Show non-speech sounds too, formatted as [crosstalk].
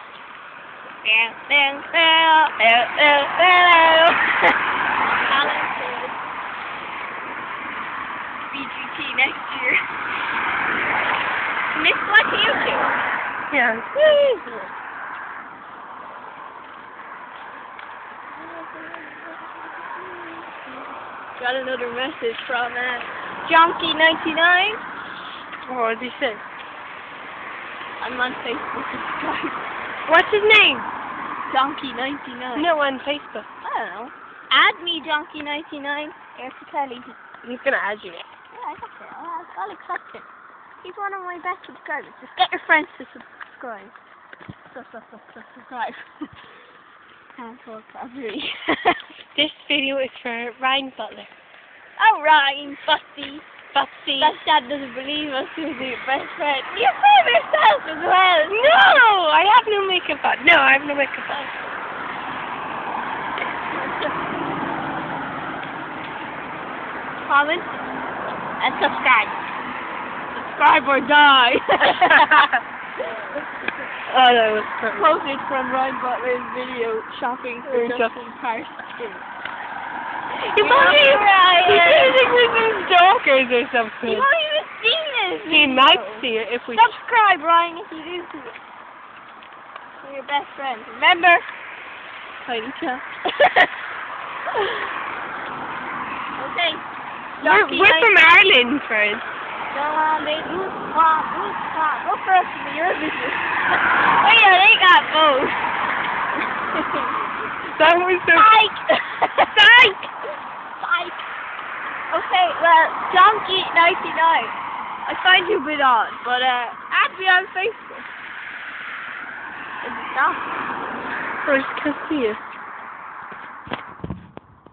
Bang, bang, bang, bang, bang, bang. BGT next year. Miss what to you two? Yeah. Got another message from uh, Jonky99. What did he say? I'm on Facebook. Subscribe. [laughs] What's his name? Donkey99. No, on Facebook. I don't know. Add me, Jonky99. Erica Kelly. He's gonna add you. Yeah, I got it. I'll, I'll accept it. He's one of my best subscribers. Just get your friends to subscribe. Sub, sub, sub, sub, subscribe. [laughs] Can't talk properly. [laughs] This video is for Ryan Butler. Oh, Alright, Butsy. Butsy. That dad doesn't believe us who's your best friend. You save yourself as well. No, I have no makeup on. No, I have no makeup on. Comment and subscribe. Subscribe or die. [laughs] [laughs] oh, that was perfect. Quoted from Ryan Butler's video shopping for Justin Parsons. You might Yeah, be Ryan. you think we've been or You won't even see this. He video. might see it if we. Subscribe, Ryan, if you do see it. We're your best friends. Remember? Tiny Chuck. [laughs] okay. We're, we're from Ireland, friends. Zombie, who's pop, who's pop. Go first in your business. oh yeah, they got both. [laughs] That was so. Psych! [laughs] Psych! Psych! Okay, well, Donkey99. I find you a bit odd, but uh, add me on Facebook. Is it not? First, you.